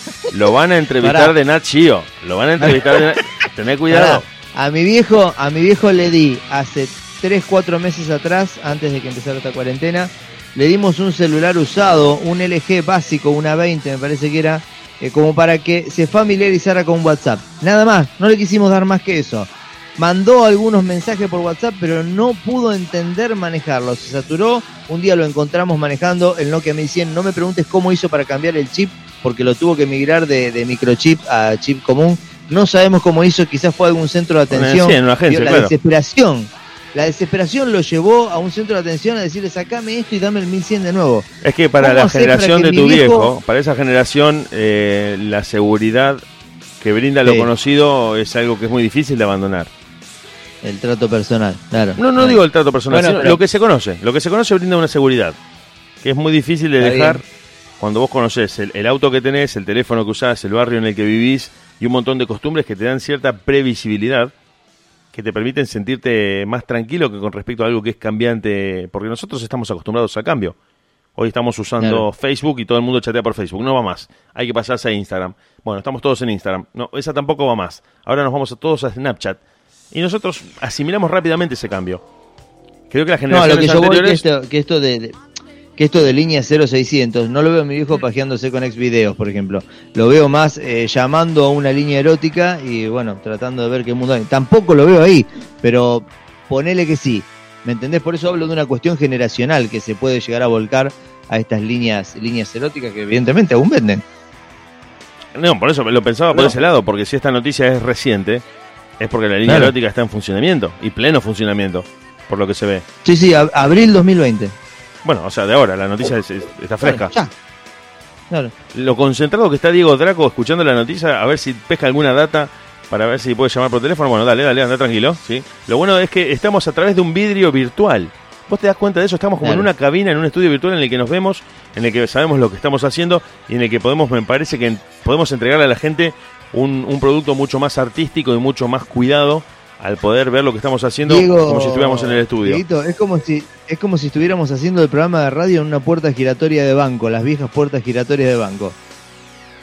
Lo van a entrevistar Pará. de Nat Geo. Lo van a entrevistar de Nat... Tené cuidado. Pará, A mi viejo, a mi viejo le di hace 3, 4 meses atrás, antes de que empezara esta cuarentena, le dimos un celular usado, un LG básico, una 20 me parece que era, eh, como para que se familiarizara con WhatsApp. Nada más, no le quisimos dar más que eso. Mandó algunos mensajes por WhatsApp, pero no pudo entender manejarlo. Se saturó. Un día lo encontramos manejando el Nokia 1100. No me preguntes cómo hizo para cambiar el chip, porque lo tuvo que migrar de, de microchip a chip común. No sabemos cómo hizo, quizás fue a algún centro de atención. Sí, en una agencia, la claro. desesperación. La desesperación lo llevó a un centro de atención a decirle, sacame esto y dame el 1100 de nuevo. Es que para ¿Cómo la generación para de tu viejo, viejo- para esa generación, eh, la seguridad que brinda lo Sí. conocido es algo que es muy difícil de abandonar. El trato personal, claro. No, no digo el trato personal, Bueno, sino pero- lo que se conoce. Lo que se conoce brinda una seguridad, que es muy difícil de Está dejar bien. Cuando vos conoces el, el auto que tenés, el teléfono que usás, el barrio en el que vivís y un montón de costumbres que te dan cierta previsibilidad, que te permiten sentirte más tranquilo que con respecto a algo que es cambiante, porque nosotros estamos acostumbrados al cambio. Hoy estamos usando Claro. Facebook y todo el mundo chatea por Facebook. No va más. Hay que pasarse a Instagram. Bueno, estamos todos en Instagram. No, esa tampoco va más. Ahora nos vamos a todos a Snapchat. Y nosotros asimilamos rápidamente ese cambio. Creo que las No, a lo generaciones que yo voy que anteriores... esto, que esto de, de- que esto de línea 0600, no lo veo a mi viejo pajeándose con ex videos, por ejemplo. Lo veo más eh, llamando a una línea erótica y bueno, tratando de ver qué mundo hay. Tampoco lo veo ahí, pero ponele que sí. ¿Me entendés? Por eso hablo de una cuestión generacional que se puede llegar a volcar a estas líneas líneas eróticas que evidentemente aún venden. No, por eso lo pensaba por No. ese lado, porque si esta noticia es reciente, es porque la línea Claro. erótica está en funcionamiento, y pleno funcionamiento, por lo que se ve. Sí, sí, ab- abril 2020. Bueno, o sea, de ahora, la noticia es- es- está fresca. Ya. Claro. Lo concentrado que está Diego Draco escuchando la noticia, a ver si pesca alguna data para ver si puede llamar por teléfono. Bueno, dale, dale, anda tranquilo. ¿sí? Lo bueno es que estamos a través de un vidrio virtual. Vos te das cuenta de eso, estamos como en Claro. una cabina, en un estudio virtual en el que nos vemos, en el que sabemos lo que estamos haciendo y en el que podemos, me parece que podemos entregarle a la gente un, un producto mucho más artístico y mucho más cuidado al poder ver lo que estamos haciendo Diego, como si estuviéramos en el estudio. Dieguito, es como si es como si estuviéramos haciendo el programa de radio en una puerta giratoria de banco, las viejas puertas giratorias de banco.